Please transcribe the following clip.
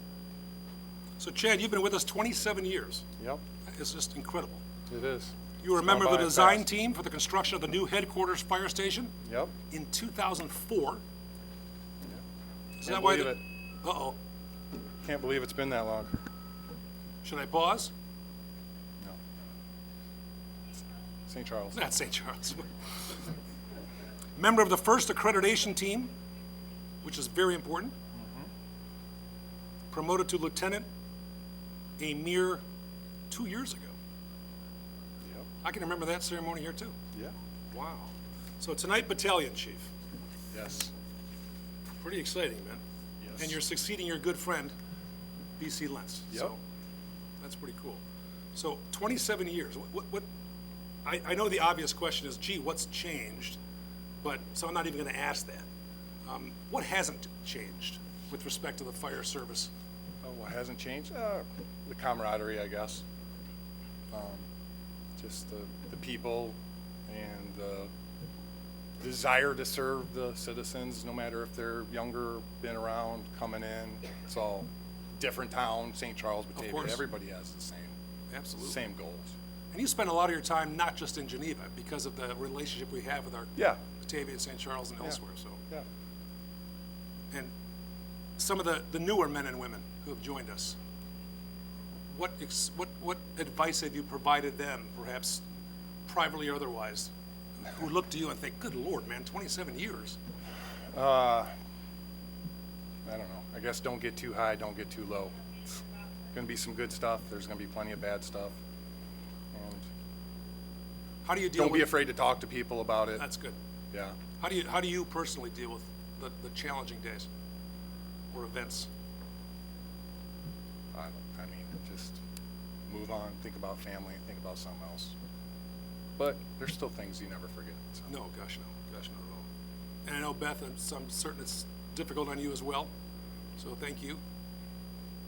So Chad, you've been with us 27 years. Yep, It's just incredible. it is. You were a It's gone member of the by design fast. team for the construction of the new headquarters fire station? Yep, in 2004. Is Can't that why? the- believe Uh-oh. can't believe it's been that long. Should I pause? No. St. Charles. Not St. Charles. Member of the first accreditation team, which is very important. Mm-hmm. Promoted to lieutenant a mere two years ago. Yep, I can remember that ceremony here, too. yeah. Wow. So tonight, battalion chief. Yes. Pretty exciting, man. Yes. And you're succeeding your good friend, B.C. Lentz. Yep. So That's pretty cool. So 27 years, what, what, I, I know the obvious question is, gee, what's changed? But, so I'm not even going to ask that. Um, What hasn't changed with respect to the fire service? Oh, what hasn't changed? Uh, the camaraderie, I guess. Um, just the, the people and the desire to serve the citizens, no matter if they're younger, been around, coming in. It's all different town, St. Charles, Batavia. course. Everybody has the same, Absolutely. same goals. And you spend a lot of your time not just in Geneva because of the relationship we have with our Yeah. Batavia, and St. Charles, and elsewhere, so. Yeah. and some of the, the newer men and women who have joined us, what, ex- what, what advice have you provided them, perhaps privately or otherwise, who look to you and think, good lord, man, 27 years? I don't know. I guess don't get too high, don't get too low. Gonna be some good stuff. There's gonna be plenty of bad stuff. And How do you deal don't be with? afraid to talk to people about it. That's good. Yeah. How do you, how do you personally deal with the, the challenging days or events? I, don't- I mean, just move on, think about family, think about something else. But there's still things you never forget. So. No, gosh, no, gosh, not at all. And I know Beth, I'm, so I'm certain it's difficult on you as well, so thank you.